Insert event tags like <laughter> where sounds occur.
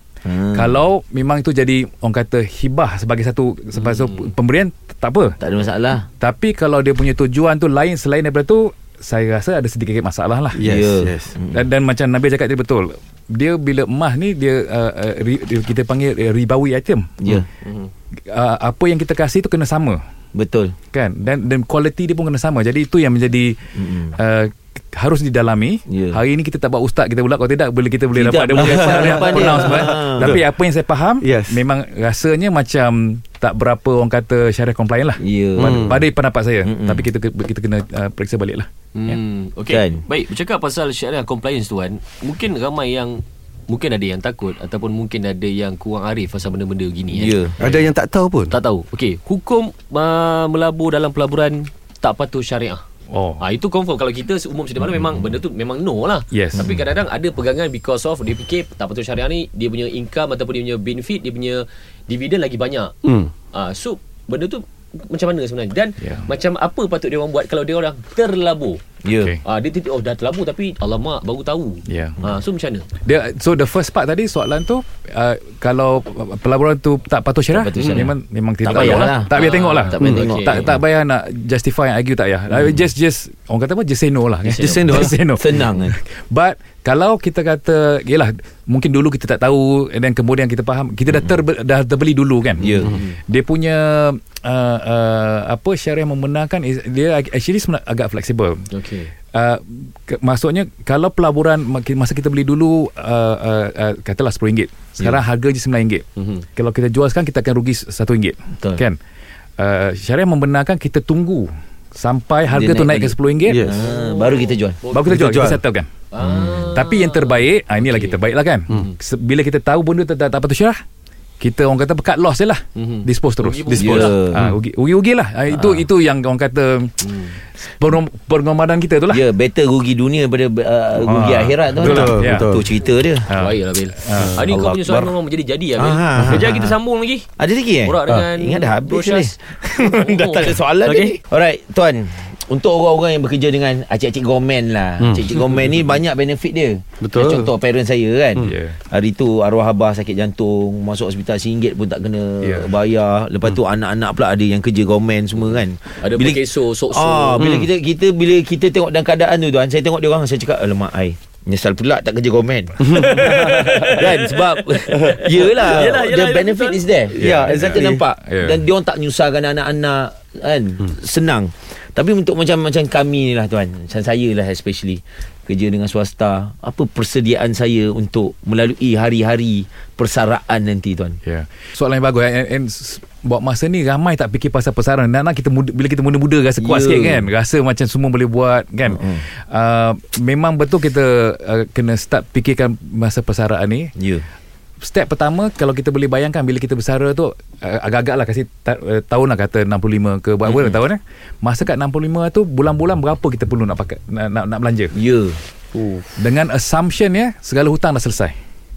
Hmm. Kalau memang itu jadi orang kata hibah sebagai satu sebagai satu pemberian tak apa. tak ada masalah. Tapi kalau dia punya tujuan tu lain selain daripada tu saya rasa ada sedikit masalah lah. Yes, Ya. yes. Dan, dan macam Nabil cakap tadi betul. Dia bila emas ni dia uh, uh, re, dia- kita panggil uh, ribawi item. Ya. Uh, apa yang kita kasih tu kena sama Betul. kan dan dan kualiti dia pun kena sama. Jadi itu yang menjadi uh, harus didalami. Ya. Hari ini kita tak buat ustaz kita pula kalau tidak boleh kita boleh Tidak dapat dia boleh <laughs> dapat harapan dia. Tapi apa yang saya faham Yes. memang rasanya macam tak berapa orang kata syariah compliant lah. Ya. Pada, pada pendapat saya. Mm-mm. Tapi kita kita kena uh, periksa balik lah. Hmm, okay. Kan? Baik, bercakap pasal syariah compliance tu kan, mungkin ramai yang mungkin ada yang takut ataupun mungkin ada yang kurang arif pasal benda-benda gini Ya. kan. Ada yang tak tahu pun. Tak tahu. Okey, hukum uh, melabur dalam pelaburan tak patuh syariah. Oh. Ah itu confirm kalau kita umum sedia mana memang benda tu memang no lah. Yes. Tapi kadang-kadang ada pegangan because of dia fikir tak patuh syariah ni dia punya income ataupun dia punya benefit, dia punya dividen lagi banyak. Hmm. Ah so benda tu macam mana sebenarnya dan Ya. macam apa patut dia orang buat kalau dia orang terlabur. Ya. Okay. Ah dia titik oh dah terlabur tapi alamak baru tahu. Ya. Ah so macam mana? Dia so the first part tadi soalan tu uh, kalau pelaburan tu tak patuh syariah, Tak patuh syariah. memang memang Tak tidak payah payah lah. Tak payah Ah, tengok lah. tak payah Hmm. tengok. Tak tak payah nak justify and argue tak payah. Uh, Just just orang kata apa just say no lah. kan? Just say no. Just say no. <laughs> Senang kan. But kalau kita kata Yelah Mungkin dulu kita tak tahu And then kemudian kita faham Kita dah, ter, dah terbeli dulu kan Ya. Dia punya uh, uh, Apa syariah membenarkan is, Dia actually agak fleksibel Okey. uh, ke, Maksudnya Kalau pelaburan Masa kita beli dulu uh, uh, uh, Katalah RM10 Sekarang Ya. harga je RM9 Mhm. Kalau kita jual sekarang Kita akan rugi RM1 Betul. Kan uh, Syariah membenarkan Kita tunggu Sampai harga Dia tu naik naik ke balik. RM10 Yes. Ah, baru kita jual. Baru kita jual Kita Kita settlekan Ah. tapi yang terbaik ah, Inilah Okey. kita baik lah kan hmm. Bila kita tahu benda tu tak, tak patut syarah Kita orang kata pekat loss je lah Mhm. Dispose terus Rugi pun Dispose Ya. ah, rugi, Rugi-rugi lah ah, Itu itu yang orang kata hmm. Pengomadan kita tu lah Ya, better rugi dunia daripada uh, rugi Ah, akhirat tu. betul, kan? ya. Itu cerita dia. Ah. Baiklah Bil. Ah, ni kau punya soalan memang menjadi-jadi lah Bil. Ah, Kejap kita sambung lagi. Ada lagi eh? Borak dengan Ingat dah habis ni. Syaz. <laughs> dah tak ada soalan Okey. okay. Alright, tuan. Untuk orang-orang yang bekerja dengan acik-acik gomen lah. Hmm. Acik-acik gomen ni banyak benefit dia. Betul. Macam contoh parent saya kan. Hmm. Ya. Hari tu arwah abah sakit jantung, masuk hospital RM1 pun tak kena Ya. bayar. Lepas tu anak-anak pula ada yang kerja gomen semua kan. Ada berkeso, sok-sok. Ah, bila kita kita bila kita tengok dalam keadaan tu tuan, saya tengok dia orang saya cakap alamak ai. Nyesal pula tak kerja komen <laughs> Kan sebab Yelah, <laughs> Yelah, yelah, The benefit betul. is there Yeah, Kita exactly. nampak Yeah. Dan dia orang tak nyusahkan anak-anak Kan Senang Tapi untuk macam macam kami ni lah tuan Macam saya lah especially Kerja dengan swasta Apa persediaan saya Untuk melalui hari-hari Persaraan nanti tuan Ya. Soalan yang bagus and, and buat masa ni ramai tak fikir pasal pesaran. Nak-nak kita muda, bila kita muda-muda rasa kuat sikit kan. Rasa macam semua boleh buat kan. Mm-mm. Uh, memang betul kita uh, kena start fikirkan masa persaraan ni. Ya Step pertama kalau kita boleh bayangkan bila kita bersara tu uh, agak-agak lah kasih ta- uh, tahun lah kata 65 ke berapa mm-hmm. tahun eh. Masa kat 65 tu bulan-bulan berapa kita perlu nak pakai nak nak, nak belanja. Ya Dengan assumption ya segala hutang dah selesai.